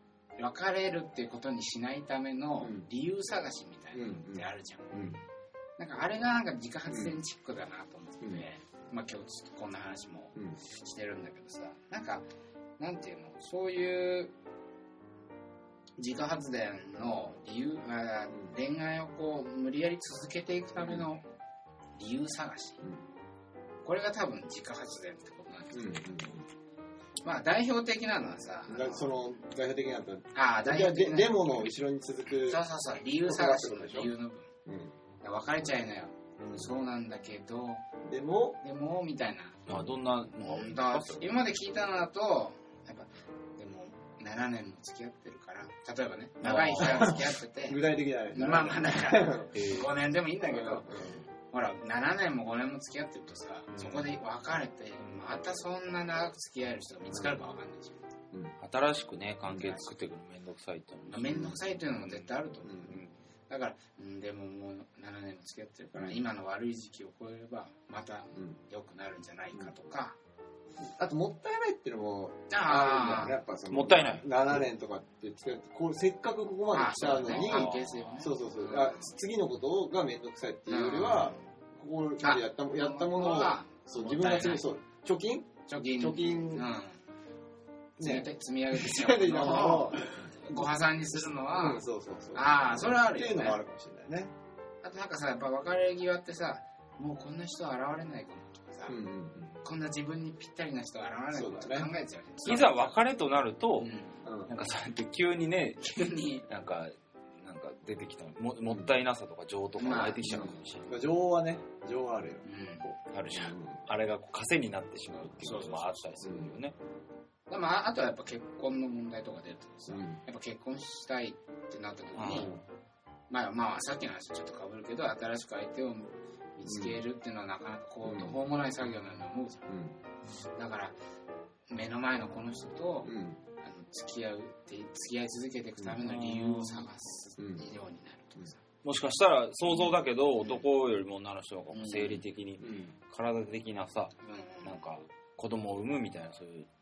別れるっていうことにしないためのうん理由探しみたいなのってあるじゃん、なんかあれがなんか自家発電チックだなと思ってて、うんまあ今日ちょっとこんな話もうんしてるんだけどさなんかなんていうのそういう自家発電の理由あー恋愛をこう無理やり続けていくための理由探し、うんこれが多分自家発電ってことなんだけうど、んうんまあ代表的なのはさだその代表的になったああ代いや表的でなデモの後ろに続くそうそうそう理由探しの理由の部分うん別れちゃいなよ、そうなんだけどでもでもみたいなあどんなのが多いんだからですか今まで聞いたのだとやっぱでも7年も付き合ってるから例えばね長い期間付き合ってて 具体的だねまあまあなんか えー5年でもいいんだけどほら7年も5年も付き合ってるとさそこで別れてまたそんな長く付き合える人が見つかるかわかんないじ新しくね、関係作ってくるのめんどくさいって思うゃん面倒くさいというのも絶対あると思う、うんだから、うん、でももう7年も付き合ってるから、今の悪い時期を超えれば、またうん良くなるんじゃないかとか。あと、もったいないっていうのもあるんだあよね。ーやっぱその、もったいない7年とかって付き合って、こうせっかくここまであー、来そたうのだにね。、関係性をね。そうそうそう。あ次のことがめんどくさいっていうよりは、ここまでやったもやったものを、そう自分が次、そう、貯金貯金、貯金、うん、積みね、 た積み上げてし積まみう上げたもののをを、ご破産にするのは、うん、そうそうそう。ああそれはあるよねっていうのもあるかもしれないね。あとなんかさやっぱ別れ際ってさもうこんな人現れないかもとかさ、うんうんこんな自分にぴったりな人現れないかもとそうかだ考ねえちゃうよねいざ別れとなると、うんうん。なんかそうやって急にね、急になんか、なんか出てきたも、もったいなさとか情とか湧いてきちゃうかもしれない。まあ情はね、情はあるよ。うんあるじゃん。あれがこう枷になってしまうっていうこともあったりするよね。でもああとはやっぱ結婚の問題とか出るとさ、うん。やっぱ結婚したいってなった時うに、んまあまあさっきの話とちょっとかぶるけど新しく相手を見つけるっていうのはなかなかこううん途方もない作業なのに思うじゃんだから目の前のこの人とうん。うん。あの付き合うって付き合い続けていくための理由を探すようんうになるとかさ、もしかしたら想像だけど、男よりも女の人がこう生理的に、うん。体的なさ、うんなんか子供を産むみたいな、そういう